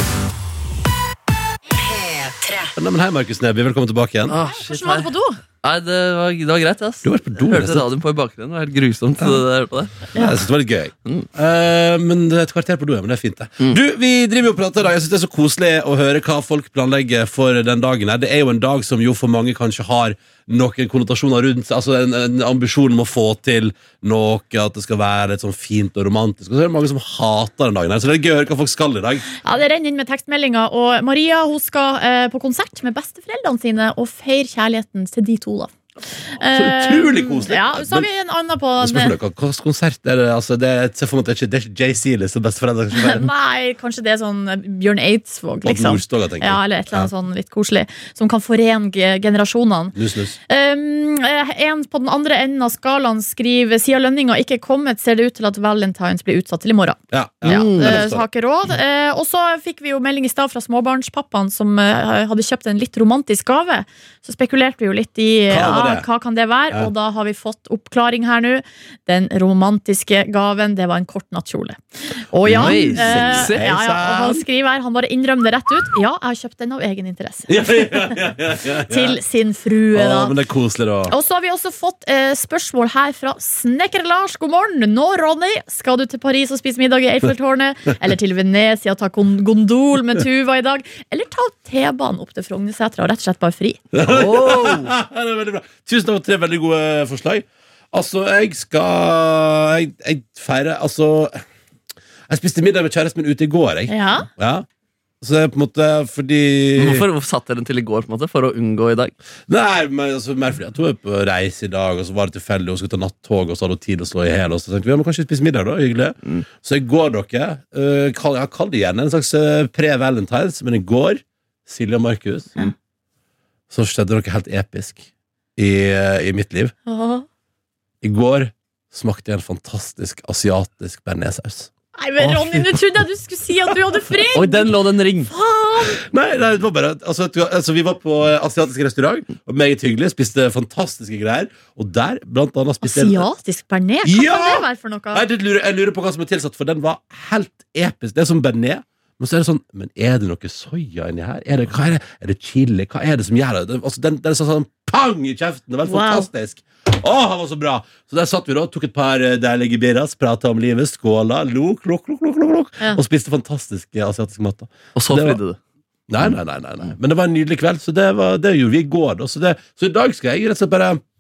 Nei, men hei, Markus Neby. Velkommen tilbake igjen. Ah, shit, Hvordan var det på do? Nei, det var, det var greit, ass. Du har vært på do, Jeg hørte nesten. radioen på i bakgrunnen. Det var helt grusomt. det der jeg hørte på det. Jeg synes det var litt gøy. Mm. Eh, men det er et kvarter på do, ja, men det er fint, det. Du, vi driver jo og prater i dag. Jeg synes det er så koselig å høre hva folk planlegger for den dagen her. Det er jo en dag som jo for mange kanskje har noen konnotasjoner rundt seg. Altså en, en ambisjon om å få til noe, at det skal være litt sånn fint og romantisk. Og så er det mange som hater den dagen her, så det er gøy å høre hva folk skal i dag. Ja, Det renner inn med tekstmeldinger. Og Maria hun skal eh, på konsert med besteforeldrene sine og feire kjærligheten til de to. da Så utrolig Eh, koselig. Ja, Så har vi en annen på Spørsmålet er hva slags konsert er det? Altså, det se for meg at det er ikke, det er ikke JC, liksom, besteforeldre. som er- Nei, kanskje det er sånn Bjørn Eidsvåg, Odd liksom. Nordstoga, tenker jeg. Ja, eller et eller annet sånn litt koselig. Som kan forene ge- generasjonene. Nuss, nuss. Um, eh, en på den andre enden av skalaen skriver Siden lønninga ikke er kommet, ser det ut til at Valentine's blir utsatt til i morgen. Ja, Ja, ja. eh, så har ikke råd. Eh, Og så fikk vi jo melding i stad fra småbarnspappaen som eh, hadde kjøpt en litt romantisk gave. Så spekulerte vi jo litt i eh, Hva var ah, det? hva kan det være, Ja. og da har vi fått oppklaring her nå. Den romantiske gaven, det var en kort nattkjole. Å ja, Oi, eh, sexy. ja, ja. Og han skriver her, han bare innrømmer det rett ut. Ja, jeg har kjøpt den av egen interesse. Ja, ja, ja, ja, ja. Til sin frue, da. Å, men det er koselig, da. Og så har vi også fått eh, spørsmål her fra Snekker-Lars. God morgen. Nå, Ronny, skal du til Paris og spise middag i Eiffeltårnet? Eller til Venezia og ta kon- gondol med Tuva i dag? Eller ta T-banen opp til Frognersetra og rett og slett bare fri? Ja, det er veldig bra. Tusen takk for tre veldig gode eh, forslag. Altså, jeg skal Jeg, jeg feirer Altså Jeg spiste middag med kjæresten min ute i går, jeg. Ja. Ja. Så det er på en måte fordi Hvorfor, hvorfor satt dere den til i går på en måte, for å unngå i dag? Nei, men altså, mer fordi at hun er på reise i dag, og så var det tilfeldig, hun skulle ta nattog, og så hadde hun tid å slå i hjel, og så tenkte vi ja, men kanskje vi spiser middag, da. Hyggelig. Så i går, dere eh, kall, ja, kall det igjen en slags eh, pre-valentines, men i går, Silje og Markus, så skjedde noe helt episk i, eh, i mitt liv. Åh. I går smakte jeg en fantastisk asiatisk bearnéssaus. Nei, men Ronny, nå trodde jeg du skulle si at du hadde fri! Oi, den lå det en ring! Nei, nei, det var bare altså, vet du hva, altså, Vi var på eh, asiatisk restaurant, og meget hyggelig, spiste fantastiske greier, og der, blant annet, spiste jeg- Asiatisk bearnés? Hva Ja! kan det være for noe? Nei, det lurer, jeg lurer på hva som er tilsatt, for den var helt episk. Det er som bearnés. Men så er det sånn Men er det noe soya inni her? Er det, hva er det? Er det chili? Hva er det som gjør det? det altså, den, den er sånn, sånn pang i kjeften. Det var helt Wow. fantastisk. Å, han var så bra! Så der satt vi da, tok et par eh, deilige birras, prata om livet, skåla, lo, klok, klok, klok, klok, klok, Ja. og spiste fantastisk eh, asiatisk mat. da. Og så Det var- flydde du. Nei, nei, nei, nei, nei. Men det var en nydelig kveld, så det, var, det gjorde vi i går. Da. Så, det, så i dag skal jeg rett og slett bare